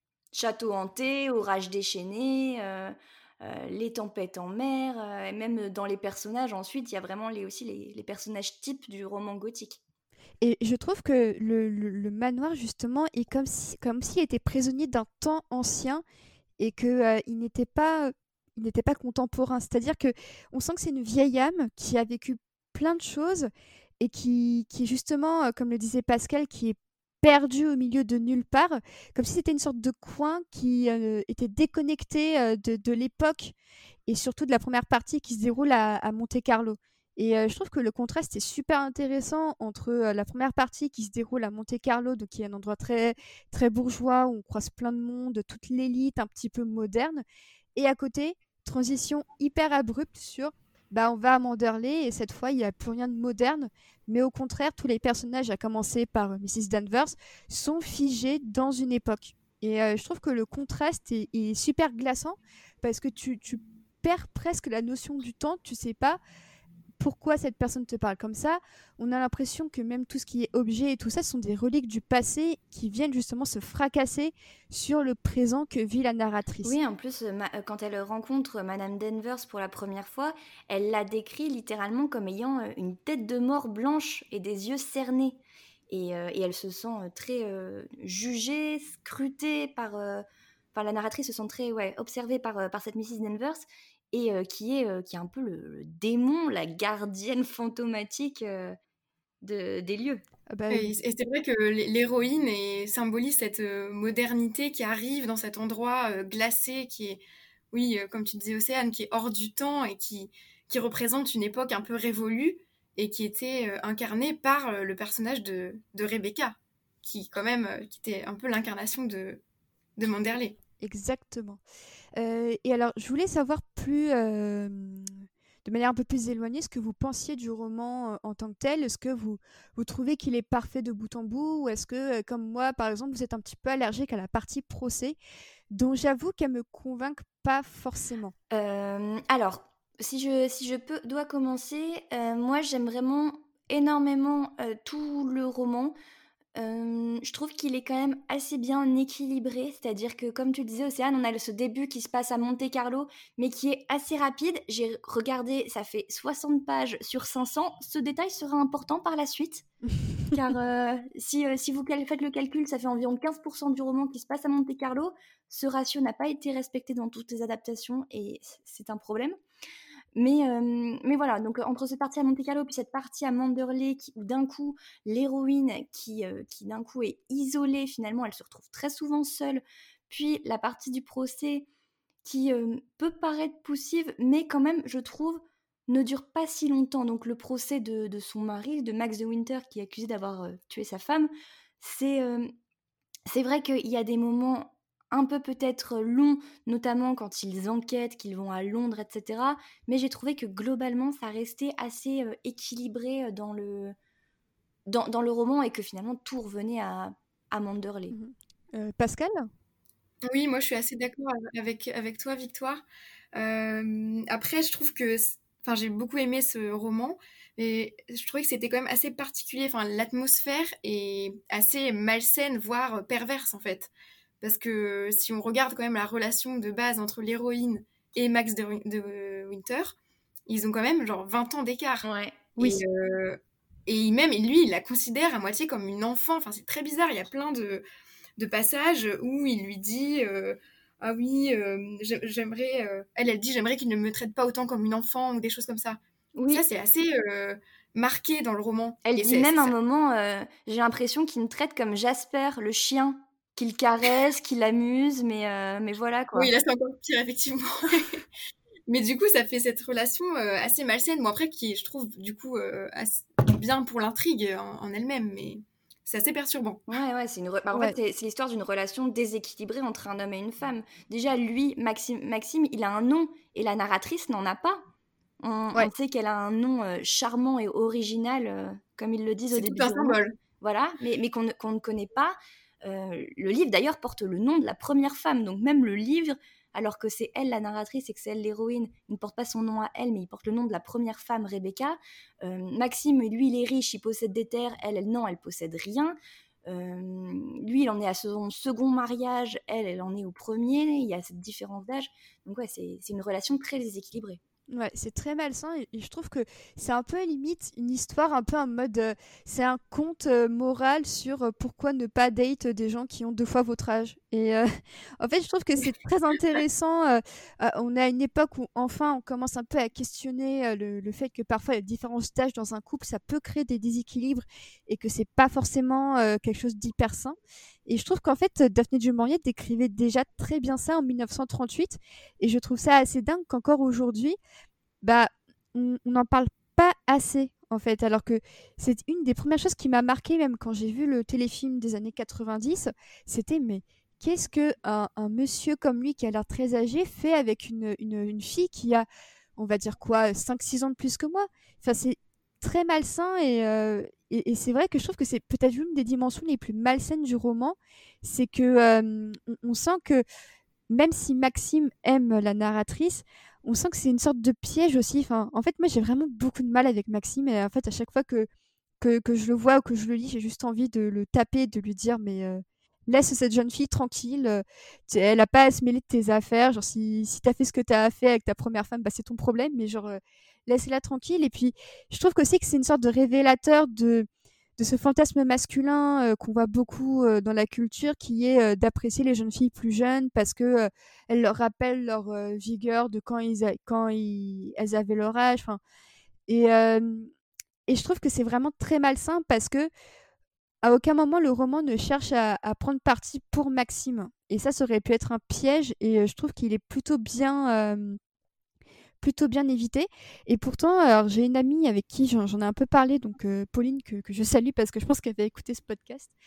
château hanté, orage déchaîné, euh, euh, les tempêtes en mer, euh, et même dans les personnages, ensuite, il y a vraiment les, aussi les, personnages types du roman gothique. Et je trouve que le, manoir, justement, est comme s'il comme était prisonnier d'un temps ancien et qu'il il n'était pas, il n'était pas contemporain. C'est-à-dire que on sent que c'est une vieille âme qui a vécu plein de choses et qui, qui justement, comme le disait Pascal, qui est perdu au milieu de nulle part, comme si c'était une sorte de coin qui euh, était déconnecté euh, de, l'époque et surtout de la première partie qui se déroule à, Monte Carlo. Et je trouve que le contraste est super intéressant entre la première partie qui se déroule à Monte Carlo, donc qui est un endroit très, très bourgeois où on croise plein de monde, toute l'élite un petit peu moderne, et à côté, transition hyper abrupte sur bah, on va à Manderley et cette fois il n'y a plus rien de moderne, mais au contraire tous les personnages, à commencer par Mrs. Danvers, sont figés dans une époque. Et je trouve que le contraste est, super glaçant parce que tu, tu perds presque la notion du temps, tu sais pas pourquoi cette personne te parle comme ça, on a l'impression que même tout ce qui est objet et tout ça sont des reliques du passé qui viennent justement se fracasser sur le présent que vit la narratrice. Oui, en plus, euh, euh, quand elle rencontre Madame Danvers pour la première fois, elle la décrit littéralement comme ayant euh, une tête de mort blanche et des yeux cernés. Et, elle se sent très jugée, scrutée par, la narratrice, se sent très ouais, observée par, par cette Mrs. Danvers et qui, est, qui est un peu le, démon, la gardienne fantomatique de, des lieux. Ah bah et, c'est vrai que l'héroïne symbolise cette modernité qui arrive dans cet endroit glacé qui est, oui, comme tu disais, Océane, qui est hors du temps et qui, qui représente une époque un peu révolue et qui était incarnée par le personnage de, de, Rebecca, qui quand même qui était un peu l'incarnation de, de Manderley. Exactement. Euh, et alors, je voulais savoir plus, euh, de manière un peu plus éloignée, ce que vous pensiez du roman euh, en tant que tel. Est-ce que vous, vous trouvez qu'il est parfait de bout en bout ou est-ce que, comme moi, par exemple, vous êtes un petit peu allergique à la partie procès, dont j'avoue qu'elle me convainc pas forcément? Alors, si je, si je peux, dois commencer, moi j'aime vraiment énormément tout le roman je trouve qu'il est quand même assez bien équilibré, c'est-à-dire que comme tu disais Océane, on a ce début qui se passe à Monte Carlo, mais qui est assez rapide. J'ai regardé, ça fait 60 pages sur 500. Ce détail sera important par la suite, car si, si vous faites le calcul, ça fait environ 15% du roman qui se passe à Monte Carlo. Ce ratio n'a pas été respecté dans toutes les adaptations et c'est un problème. Mais, voilà, donc entre cette partie à Monte Carlo puis cette partie à Manderley, où d'un coup, l'héroïne qui, d'un coup est isolée, finalement, elle se retrouve très souvent seule, puis la partie du procès qui peut paraître poussive, mais quand même, je trouve, ne dure pas si longtemps. Donc le procès de, de son mari, de Max de Winter, qui est accusé d'avoir tué sa femme, c'est c'est vrai qu'il y a des moments un peu peut-être long, notamment quand ils enquêtent, qu'ils vont à Londres, etc. Mais j'ai trouvé que globalement, ça restait assez équilibré dans le, dans, le roman et que finalement tout revenait à, à Manderley. Mmh Pascal? Oui, moi je suis assez d'accord avec, avec toi, Victoire. après, je trouve que enfin, j'ai beaucoup aimé ce roman. Et je trouvais que c'était quand même assez particulier. Enfin, l'atmosphère est assez malsaine, voire perverse en fait. Parce que si on regarde quand même la relation de base entre l'héroïne et Max de, Winter, ils ont quand même genre 20 ans d'écart. Ouais. Oui. Euh, et, même, lui, il la considère à moitié comme une enfant. Enfin, c'est très bizarre. Il y a plein de, de passages où il lui dit euh, Ah oui, euh, j'aimerais. elle, elle dit J'aimerais qu'il ne me traite pas autant comme une enfant ou des choses comme ça. Oui. Ça, c'est assez marqué dans le roman. Elle dit même un moment J'ai l'impression qu'il me traite comme Jasper, le chien qu'il caresse, qu'il amuse, mais, euh, mais voilà quoi. Oui, là c'est encore pire, effectivement. mais du coup, ça fait cette relation euh, assez malsaine. Bon, après, qui je trouve du coup euh, bien pour l'intrigue en, elle-même, mais c'est assez perturbant. Ouais, ouais, c'est une bah, en fait, c'est l'histoire d'une relation déséquilibrée entre un homme et une femme. Déjà, lui, Maxime, Maxime il a un nom et la narratrice n'en a pas. On, sait qu'elle a un nom charmant et original, comme ils le disent au début. C'est un symbole. Voilà, mais, mais qu'on ne connaît pas. Euh, le livre d'ailleurs porte le nom de la première femme, donc même le livre, alors que c'est elle la narratrice et que c'est elle l'héroïne, il ne porte pas son nom à elle, mais il porte le nom de la première femme, Rebecca. Euh, Maxime, lui, il est riche, il possède des terres, elle, elle non, elle possède rien. Euh, lui, il en est à son second mariage, elle, elle en est au premier, il y a cette différence d'âge. Donc ouais, c'est une relation très déséquilibrée. Ouais, c'est très malsain et, je trouve que c'est un peu limite une histoire un peu en mode euh, c'est un conte euh, moral sur euh, pourquoi ne pas date des gens qui ont deux fois votre âge. Et en fait, je trouve que c'est très intéressant. on à une époque où enfin on commence un peu à questionner le, fait que parfois la différence d'âge dans un couple ça peut créer des déséquilibres et que c'est pas forcément quelque chose d'hyper sain. Et je trouve qu'en fait, Daphné du Maurier décrivait déjà très bien ça en 1938. Et je trouve ça assez dingue qu'encore aujourd'hui, bah, on n'en parle pas assez en fait. Alors que c'est une des premières choses qui m'a marqué même quand j'ai vu le téléfilm des années 90, c'était mais qu'est-ce que un, monsieur comme lui qui a l'air très âgé fait avec une, une, fille qui a, on va dire quoi, 5-6 ans de plus que moi? Enfin, c'est très malsain euh, et, c'est vrai que je trouve que c'est peut-être une des dimensions les plus malsaines du roman, c'est que on, sent que même si Maxime aime la narratrice, on sent que c'est une sorte de piège aussi. En fait, moi j'ai vraiment beaucoup de mal avec Maxime et en fait à chaque fois que que, je le vois ou que je le lis, j'ai juste envie de le taper, de lui dire mais laisse cette jeune fille tranquille. Elle n'a pas à se mêler de tes affaires. Genre, si, si tu as fait ce que tu as fait avec ta première femme, bah, c'est ton problème. Mais genre, euh, laisse-la tranquille. Et puis, je trouve aussi que c'est une sorte de révélateur de, ce fantasme masculin euh, qu'on voit beaucoup dans la culture, qui est d'apprécier les jeunes filles plus jeunes parce que elles leur rappellent leur vigueur de quand, ils quand elles avaient leur âge. Et, et je trouve que c'est vraiment très malsain parce que à aucun moment le roman ne cherche à, prendre parti pour Maxime. Et ça, ça aurait pu être un piège. Et euh, je trouve qu'il est plutôt bien, euh, plutôt bien évité. Et pourtant, alors j'ai une amie avec qui j'en ai un peu parlé, donc euh, Pauline que, je salue parce que je pense qu'elle va écouter ce podcast,